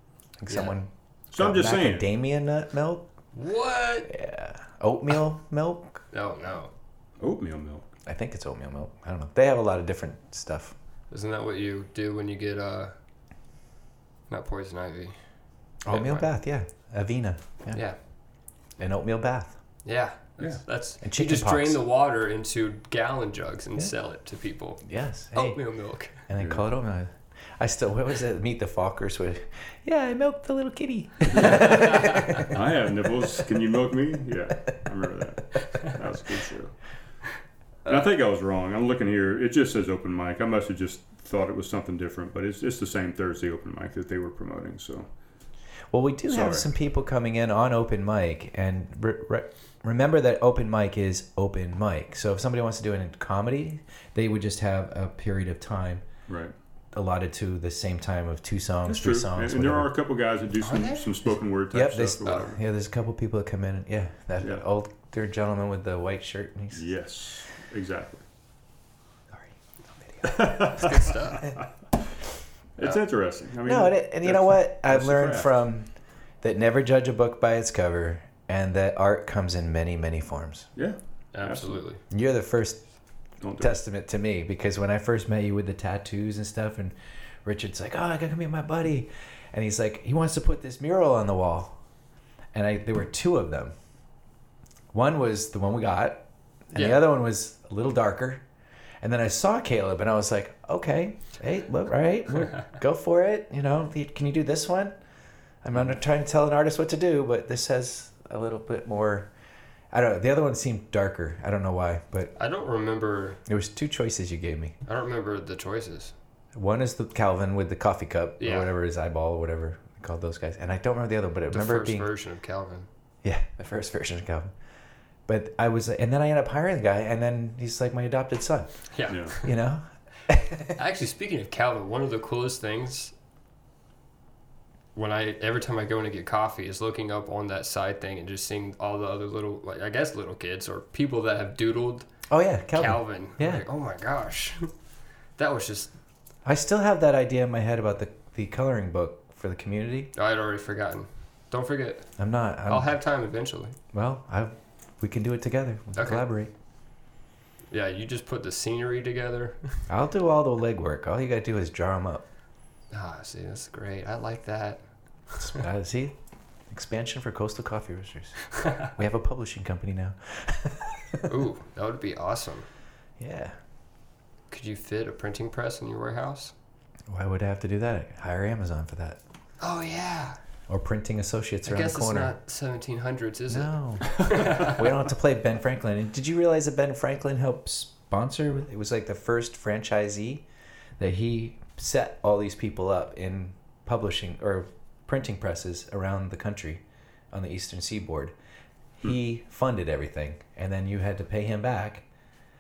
think Someone. So I'm got just saying. Macadamia nut milk, What? oatmeal milk. No, no. Oatmeal milk. I think it's oatmeal milk. I don't know. They have a lot of different stuff. Isn't that what you do when you get uh not poison ivy? Oh, Oatmeal fine. bath, yeah. Avena, yeah. Yeah. An oatmeal bath. Yeah. That's, that's And you chicken just pox. drain the water into gallon jugs and sell it to people. Yes. Hey. Oatmeal milk. And then call it oatmeal. I still. What was it? Meet the Fockers with. Yeah, I milked the little kitty. I have nipples. Can you milk me? Yeah, I remember that. That was a good show. And I think I was wrong. I'm looking here. It just says open mic. I must have just thought it was something different, but it's, it's the same Thursday open mic that they were promoting. So Well, we do Sorry. have some people coming in on open mic, and re- re- remember that open mic is open mic. So if somebody wants to do it in comedy, they would just have a period of time right, allotted to the same time of two that's songs, true. And, three songs. and there whatever. are a couple guys that do some, there? some spoken word type Yep, they, stuff. or whatever. yeah, there's a couple people that come in. And, yeah, that Yeah. older gentleman with the white shirt. And he's, Yes, exactly. Sorry. It's good stuff. It's interesting. I mean, No, and, it, and you that's- know what? that's I've the learned craft. from that never judge a book by its cover, and that art comes in many, many forms. Yeah, Absolutely. You're the first don't do it. testament to me because when I first met you with the tattoos and stuff, and Richard's like, "Oh, I gotta meet my buddy," and he's like, he wants to put this mural on the wall, and I there were two of them. One was the one we got, and the Yeah. other one was a little darker. And then I saw Caleb, and I was like, "Okay, hey, well, all right, we're- go for it. You know, can you do this one?" I'm not trying to tell an artist what to do, but this has a little bit more. I don't know. The other one seemed darker. I don't know why, but I don't remember there was two choices you gave me. I don't remember the choices. One is the Calvin with the coffee cup Yeah. or whatever his eyeball or whatever they called those guys, and I don't remember the other. But I The remember it first being version of Calvin. yeah the first version of Calvin. But I was, and then I ended up hiring the guy, and then he's like my adopted son. Yeah. Yeah. You know, Actually, speaking of Calvin, one of the coolest things when I every time I go in to get coffee is looking up on that side thing and just seeing all the other little, like I guess little kids or people that have doodled oh yeah, Calvin. Calvin. Yeah. Like, oh my gosh, that was just I still have that idea in my head about the the coloring book for the community. I'd already forgotten. Don't forget, I'm not. I'm, i will have time eventually. Well, I we can do it together. We can Okay. collaborate. Yeah, you just put the scenery together. I'll do all the legwork. All you gotta do is draw them up. Ah, see, that's great. I like that. Uh, see, expansion for Coastal Coffee Roasters. we have a publishing company now. Ooh, that would be awesome. Yeah. Could you fit a printing press in your warehouse? Why would I have to do that? Hire Amazon for that, Oh yeah. or printing associates I around guess the corner. it's not 1700s, is it? No. we don't have to play Ben Franklin. And did you realize that Ben Franklin helped sponsor? It was like the first franchisee that he set all these people up in publishing or printing presses around the country on the eastern seaboard. He funded everything, and then you had to pay him back